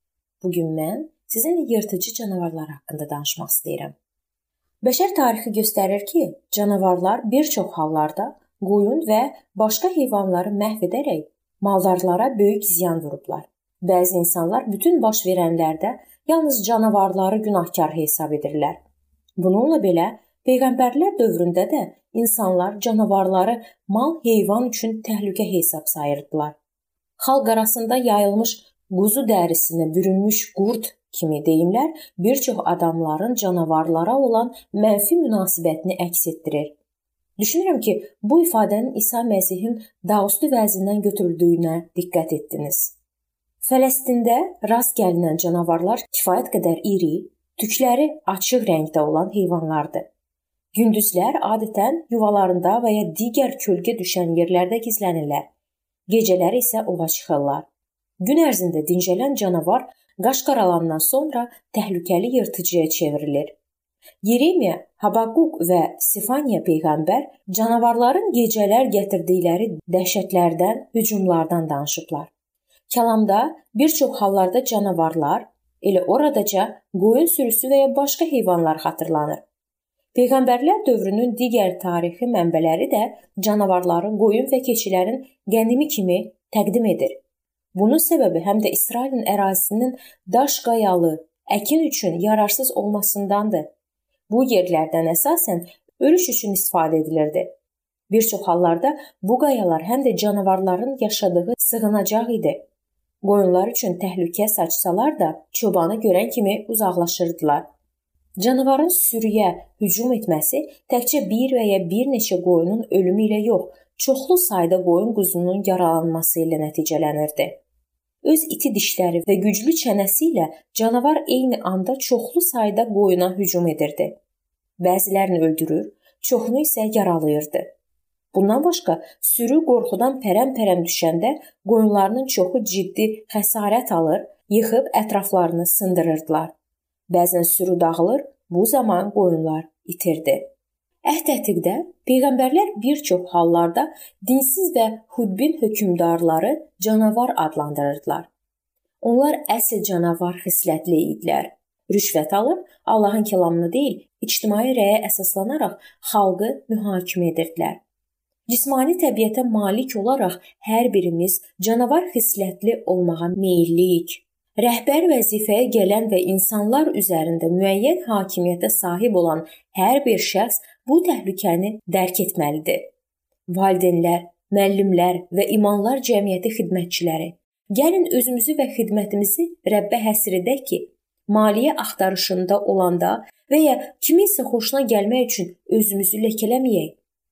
Bu gün mən sizinlə yırtıcı canavarlar haqqında danışmaq istəyirəm. Bəşər tarixi göstərir ki, canavarlar bir çox hallarda qoyun və başqa heyvanları məhv edərək maldarlara böyük ziyan vurublar. Bəzi insanlar bütün baş verənlərdə yalnız canavarları günahkar hesab edirlər. Bununla belə Peyğəmbərlər dövründə də insanlar canavarları mal, heyvan üçün təhlükə hesab sayırdılar. Xalq arasında yayılmış quzu dərisinə bürünmüş qurd kimi deyimlər bir çox adamların canavarlara olan mənfi münasibətini əks etdirir. Düşünürəm ki, bu ifadənin İsa Məsihin Dausdu vəzindən götürüldüyünə diqqət etdiniz. Fələstində rast gəlinən canavarlar kifayət qədər iri, tükləri açıq rəngdə olan heyvanlardır. Gündüzlər adətən yuvalarında və ya digər kölgə düşən yerlərdə gizlənirlər. Gecələr isə ova çıxırlar. Gün ərzində dincələn canavar qaş qaralandan sonra təhlükəli yırtıcıya çevrilir. Yeremiya, Habakuk və Sifaniya peyğəmbər canavarların gecələr gətirdikləri dəhşətlərdən, hücumlardan danışıblar. Kəlamda bir çox hallarda canavarlar, elə oradaca qoyun sürüsü və ya başqa heyvanlar xatırlanır. Peyğəmbərlər dövrünün digər tarixi mənbələri də canavarların, qoyun və keçilərin qənimi kimi təqdim edir. Bunun səbəbi həm də İsrailin ərazisinin daş qayalı, əkin üçün yararsız olmasındandır. Bu yerlərdən əsasən örüş üçün istifadə edilirdi. Bir çox hallarda bu qayalar həm də canavarların yaşadığı sığınacaq idi. Qoyunlar üçün təhlükə saçsalar da çobanı görən kimi uzaqlaşırdılar. Canavarın sürüyə hücum etməsi təkcə bir və ya bir neçə qoyunun ölümü ilə yox, çoxlu sayda qoyun quzunun yaralanması ilə nəticələnirdi. Öz iti dişləri və güclü çənəsi ilə canavar eyni anda çoxlu sayda qoyuna hücum edirdi. Bəzilərini öldürür, çoxunu isə yaralayırdı. Bundan başqa, sürü qorxudan pərəm-pərəm düşəndə qoyunlarının çoxu ciddi xəsarət alır, yıxıb ətraflarını sındırırdılar. Bəzən sürü dağılır, bu zaman qoyunlar itirdi. Əhd ətiqdə peyğəmbərlər bir çox hallarda dinsiz və xudbin hökmdarları canavar adlandırırdılar. Onlar əsl canavar xislətli idilər. Rüşvət alıb Allahın kəlamını deyil, ictimai rəyə əsaslanaraq xalqı mühakimə edirdilər. Cismani təbiətə malik olaraq hər birimiz canavar xislətli olmağa meyllik. Rəhbər vəzifəyə gələn və insanlar üzərində müəyyən hakimiyyətə sahib olan hər bir şəxs bu təhlükəni dərk etməlidir. Valideynlər, müəllimlər və imanlar cəmiyyəti xidmətçiləri, gəlin özümüzü və xidmətimizi Rəbbə həsr edək ki, maliyyə axtarışında olanda və ya kiminsə xoşuna gəlmək üçün özümüzü ləkələməyək.